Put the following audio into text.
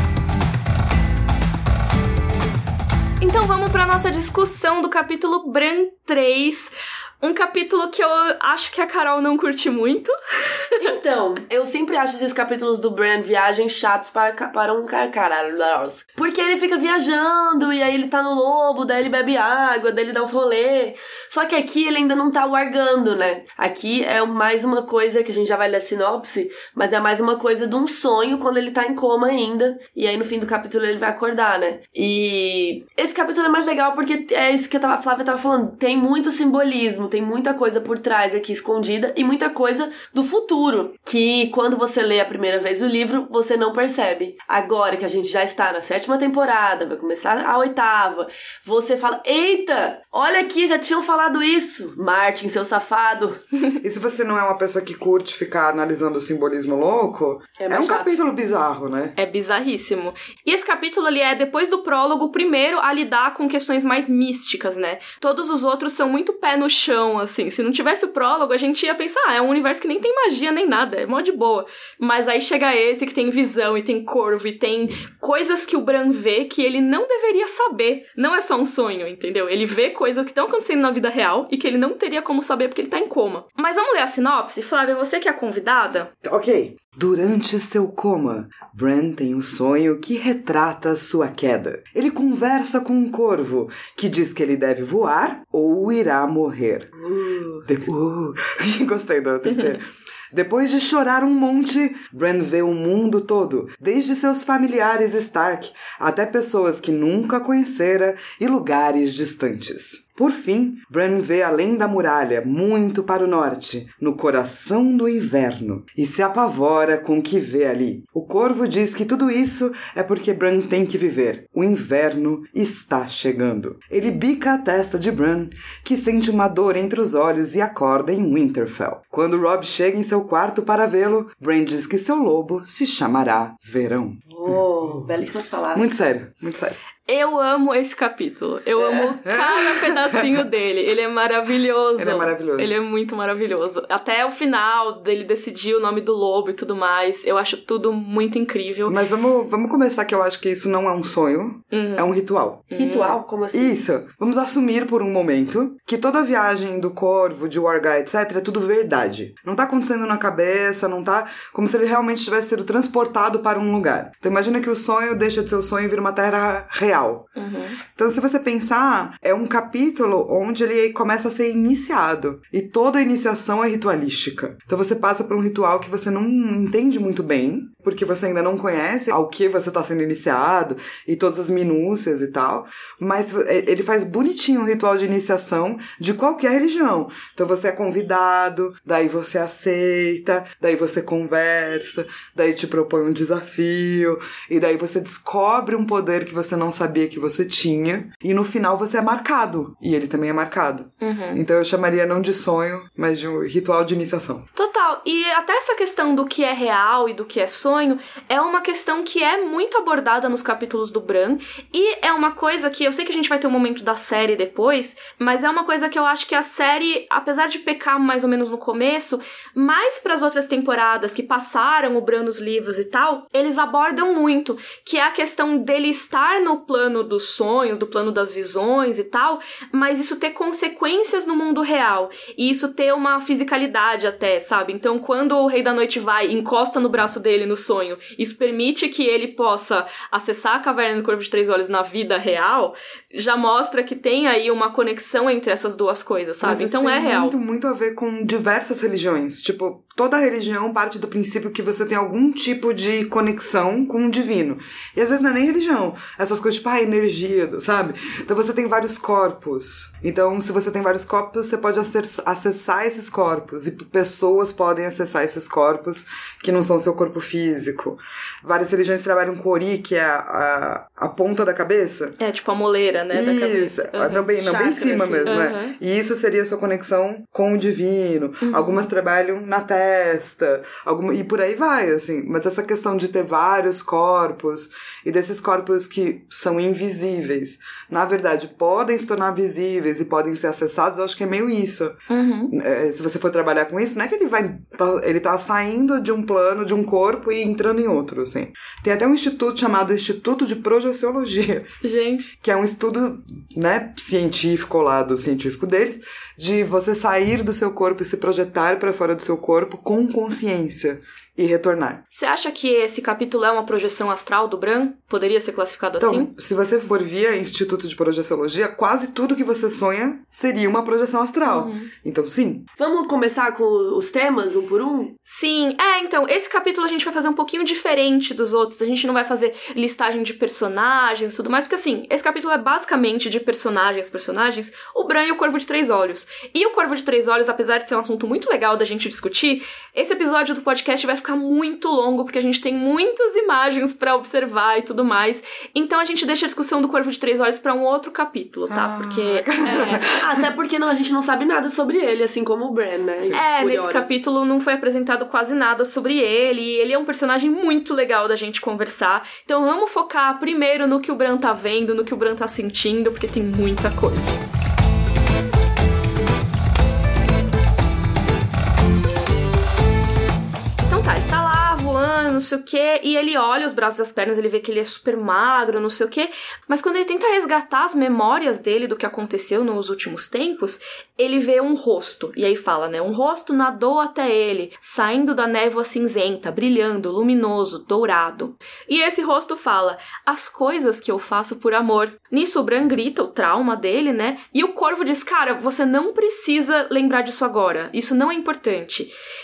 Então vamos pra nossa discussão do capítulo Bran 3. Um capítulo que eu acho que a Carol não curte muito. Então, eu sempre acho esses capítulos do Bran viagem chatos para, para um car- caralho. Porque ele fica viajando, e aí ele tá no lobo, daí ele bebe água, daí ele dá uns rolê. Só que aqui ele ainda não tá wargando, né? Aqui é mais uma coisa que a gente já vai ler a sinopse, mas é mais uma coisa de um sonho quando ele tá em coma ainda. E aí no fim do capítulo ele vai acordar, né? E esse capítulo é mais legal porque é isso que a Flávia tava falando. Tem muito simbolismo, tem muita coisa por trás aqui escondida e muita coisa do futuro. Que quando você lê a primeira vez o livro, você não percebe. Agora que a gente já está na sétima temporada, vai começar a oitava, você fala: Eita, olha aqui, já tinham falado isso. Martin, seu safado. E se você não é uma pessoa que curte ficar analisando o simbolismo louco, É é, um chato. capítulo bizarro, né? É bizarríssimo. E esse capítulo ali é depois do prólogo, o primeiro a lidar com questões mais místicas, né? Todos os outros são muito pé no chão, assim. Se não tivesse o prólogo, a gente ia pensar, ah, é um universo que nem tem magia nem nada, é mó de boa. Mas aí chega esse que tem visão e tem corvo e tem coisas que o Bran vê que ele não deveria saber. Não é só um sonho, entendeu? Ele vê coisas que estão acontecendo na vida real e que ele não teria como saber porque ele tá em coma. Mas vamos ler a sinopse? Flávia, você que é a convidada? Ok. Durante seu coma, Bran tem um sonho que retrata sua queda. Ele conversa com um corvo que diz que ele deve voar ou irá morrer. De- Uh, gostei do TT. Depois de chorar um monte, Bran vê o mundo todo, desde seus familiares Stark até pessoas que nunca conhecera e lugares distantes. Por fim, Bran vê além da muralha, muito para o norte, no coração do inverno, e se apavora com o que vê ali. O corvo diz que tudo isso é porque Bran tem que viver. O inverno está chegando. Ele bica a testa de Bran, que sente uma dor entre os olhos e acorda em Winterfell. Quando Rob chega em seu quarto para vê-lo, Bran diz que seu lobo se chamará Verão. Oh, belíssimas palavras. Muito sério, muito sério. Eu amo esse capítulo. Eu amo cada pedacinho dele. Ele é maravilhoso. Ele é maravilhoso. Ele é muito maravilhoso. Até o final dele decidir o nome do lobo e tudo mais. Eu acho tudo muito incrível. Mas vamos, vamos começar que eu acho que isso não é um sonho, Uhum. é um ritual. Ritual? Como assim? Isso. Vamos assumir por um momento que toda a viagem do corvo, de Wargai, etc, é tudo verdade. Não tá acontecendo na cabeça, não tá como se ele realmente tivesse sido transportado para um lugar. Então imagina que o sonho deixa de ser o sonho e vira uma terra real. Uhum. Então, se você pensar, é um capítulo onde ele começa a ser iniciado. E toda iniciação é ritualística. Então, você passa por um ritual que você não entende muito bem, porque você ainda não conhece ao que você está sendo iniciado e todas as minúcias e tal. Mas ele faz bonitinho o ritual de iniciação de qualquer religião. Então, você é convidado, daí você aceita, daí você conversa, daí te propõe um desafio, e daí você descobre um poder que você não sabia que você tinha, e no final você é marcado, e ele também é marcado. Uhum. Então eu chamaria não de sonho, mas de um ritual de iniciação. Total. E até essa questão do que é real e do que é sonho sonho é uma questão que é muito abordada nos capítulos do Bran e é uma coisa que eu sei que a gente vai ter um momento da série depois, mas é uma coisa que eu acho que a série, apesar de pecar mais ou menos no começo, mais para as outras temporadas que passaram o Bran nos livros e tal, eles abordam muito, que é a questão dele estar no plano dos sonhos, do plano das visões e tal, mas isso ter consequências no mundo real e isso ter uma fisicalidade até, sabe? Então, quando o Rei da Noite vai encosta no braço dele no sonho, isso permite que ele possa acessar a caverna do Corvo de Três Olhos na vida real, já mostra que tem aí uma conexão entre essas duas coisas, sabe? Mas isso então tem é real. muito, muito a ver com diversas religiões. Tipo, toda religião parte do princípio que você tem algum tipo de conexão com o divino. E às vezes não é nem religião. Essas coisas, tipo, ah, energia, sabe? Então você tem vários corpos. Então, se você tem vários corpos, você pode acess- acessar esses corpos. E pessoas podem acessar esses corpos que não são seu corpo físico. Várias religiões trabalham com Ori, que é a, a, a ponta da cabeça. É, tipo a moleira, né, da Isso, cabeça. ah, não, bem, não, bem em cima assim. mesmo, Aham. é. E isso seria a sua conexão com o divino. Uhum. Algumas trabalham na testa, alguma, e por aí vai, assim. Mas essa questão de ter vários corpos, e desses corpos que são invisíveis, na verdade, podem se tornar visíveis e podem ser acessados, eu acho que é meio isso. Uhum. É, se você for trabalhar com isso, não é que ele vai. tá- ele tá saindo de um plano, de um corpo e entrando em outro, assim. Tem até um instituto chamado Instituto de Projeciologia, Gente. que é um estudo, né, científico lá do científico deles, de você sair do seu corpo e se projetar para fora do seu corpo com consciência e retornar. Você acha que esse capítulo é uma projeção astral do Bran? Poderia ser classificado Então, assim? se você for via Instituto de Projeciologia, quase tudo que você sonha seria uma projeção astral. Uhum. Então, sim. Vamos começar com os temas, um por um? Sim, é, então, esse capítulo a gente vai fazer um pouquinho diferente dos outros. A gente não vai fazer listagem de personagens e tudo mais, porque assim, esse capítulo é basicamente de personagens, personagens, o Bran e o Corvo de Três Olhos. E o Corvo de Três Olhos, apesar de ser um assunto muito legal da gente discutir, esse episódio do podcast vai ficar muito longo, porque a gente tem muitas imagens pra observar e tudo mais. Então a gente deixa a discussão do Corvo de Três Olhos pra um outro capítulo, tá? Ah. Porque. É, Até porque não, a gente não sabe nada sobre ele, assim como o Bran, né? É, Por nesse hora. capítulo não foi apresentado quase nada sobre ele, e ele é um personagem muito legal da gente conversar. Então vamos focar primeiro no que o Bran tá vendo, no que o Bran tá sentindo, porque tem muita coisa. Não sei o que, e ele olha os braços e as pernas, ele vê que ele é super magro, não sei o que, mas quando ele tenta resgatar as memórias dele do que aconteceu nos últimos tempos, ele vê um rosto, e aí fala, né? Um rosto nadou até ele, saindo da névoa cinzenta, brilhando, luminoso, dourado. E esse rosto fala: As coisas que eu faço por amor. Nisso o Bran grita o trauma dele, né? E o corvo diz: Cara, você não precisa lembrar disso agora, isso não é importante.